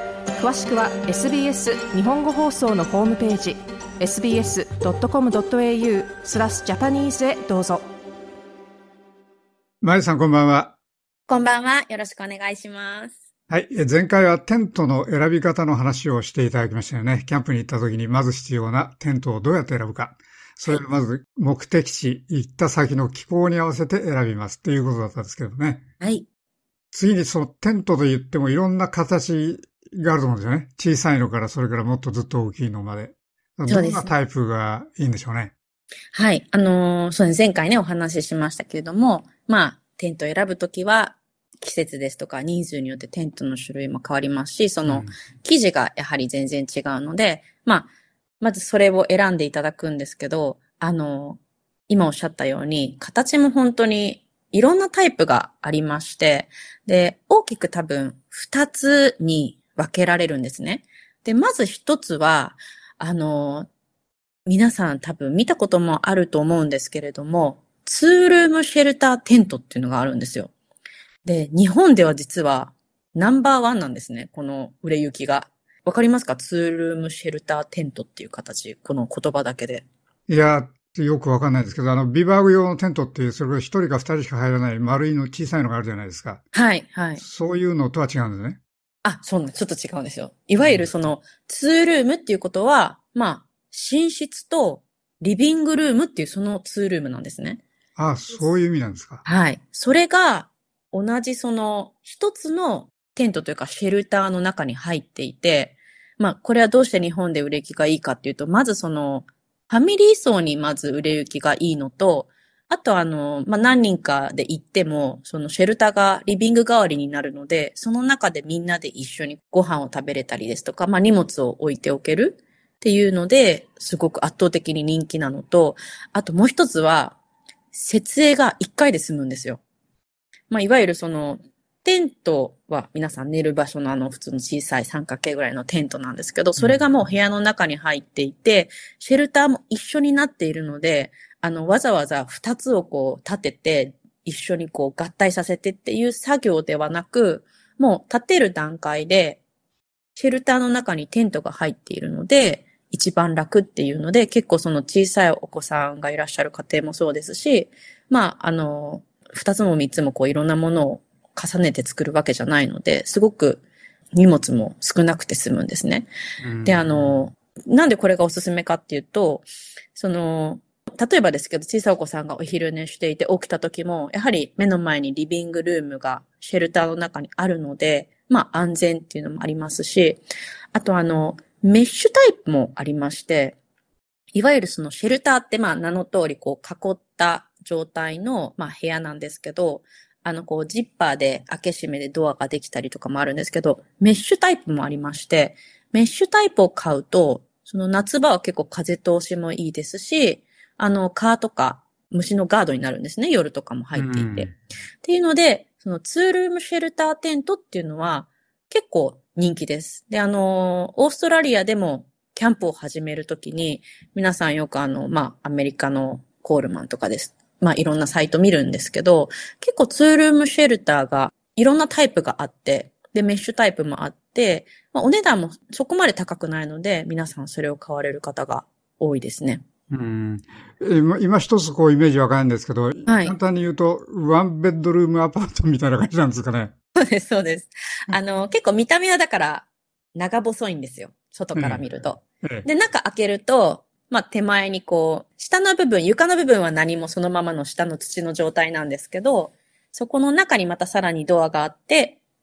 詳しくは SBS 日本語放送のホームページ sbs.com.au スラスジャパニーズへどうぞまゆさんこんばんはこんばんはよろしくお願いしますはい。前回はテントの選び方の話をしていただきましたよね。キャンプに行った時にまず必要なテントをどうやって選ぶか。それをまず目的地、行った先の気候に合わせて選びますっていうことだったんですけどね。はい。次にそのテントと言ってもいろんな形があると思うんですよね。小さいのからそれからもっとずっと大きいのまで。どんなタイプがいいんでしょうね。はい。あのー、そうです。前回ね、お話ししましたけれども、まあ、テント選ぶときは、季節ですとか人数によってテントの種類も変わりますし、その生地がやはり全然違うので、まあ、まずそれを選んでいただくんですけど、あの、今おっしゃったように、形も本当にいろんなタイプがありまして、で、大きく多分二つに分けられるんですね。で、まず一つは、あの、皆さん多分見たこともあると思うんですけれども、ツールームシェルターテントっていうのがあるんですよ。で、日本では実はナンバーワンなんですね。この売れ行きが。わかりますか？ツールームシェルターテントっていう形。この言葉だけで。いや、よくわかんないですけど、あの、ビバーグ用のテントっていう、それが一人か二人しか入らない丸いの小さいのがあるじゃないですか。はい、はい。そういうのとは違うんですね。あ、そうなんちょっと違うんですよ。いわゆるその、ツールームっていうことは、まあ、寝室とリビングルームっていうそのツールームなんですね。ああ、そういう意味なんですか。はい。それが、同じその一つのテントというかシェルターの中に入っていて、まあこれはどうして日本で売れ行きがいいかっていうと、まずそのファミリー層にまず売れ行きがいいのと、あとあの、まあ何人かで行っても、そのシェルターがリビング代わりになるので、その中でみんなで一緒にご飯を食べれたりですとか、まあ荷物を置いておけるっていうので、すごく圧倒的に人気なのと、あともう一つは、設営が一回で済むんですよ。まあ、いわゆるその、テントは皆さん寝る場所のあの普通の小さい三角形ぐらいのテントなんですけど、それがもう部屋の中に入っていて、シェルターも一緒になっているので、あの、わざわざ二つをこう立てて、一緒にこう合体させてっていう作業ではなく、もう立てる段階で、シェルターの中にテントが入っているので、一番楽っていうので、結構その小さいお子さんがいらっしゃる家庭もそうですし、まあ、あの、二つも三つもこういろんなものを重ねて作るわけじゃないので、すごく荷物も少なくて済むんですね。で、あの、なんでこれがおすすめかっていうと、その、例えばですけど、小さいお子さんがお昼寝していて起きた時も、やはり目の前にリビングルームがシェルターの中にあるので、まあ安全っていうのもありますし、あとあの、メッシュタイプもありまして、いわゆるそのシェルターってまあ名の通りこう囲った状態の、まあ、部屋なんですけど、あの、こう、ジッパーで開け閉めでドアができたりとかもあるんですけど、メッシュタイプもありまして、メッシュタイプを買うと、その夏場は結構風通しもいいですし、あの、蚊とか虫のガードになるんですね。夜とかも入っていて。っていうので、そのツールームシェルターテントっていうのは結構人気です。で、あの、オーストラリアでもキャンプを始めるときに、皆さんよくあの、まあ、アメリカのコールマンとかですまあいろんなサイト見るんですけど、結構ツールームシェルターがいろんなタイプがあって、で、メッシュタイプもあって、まあ、お値段もそこまで高くないので、皆さんそれを買われる方が多いですね。うん、今今一つこうイメージわかるんですけど、はい、簡単に言うと、ワンベッドルームアパートみたいな感じなんですかね。そうです、そうです。あの、結構見た目はだから長細いんですよ。外から見ると。ええ、で、中開けると、まあ手前にこう、下の部分、床の部分は何もそのままの下の土の状態なんですけど、そこの中にまたさらにドアがあって、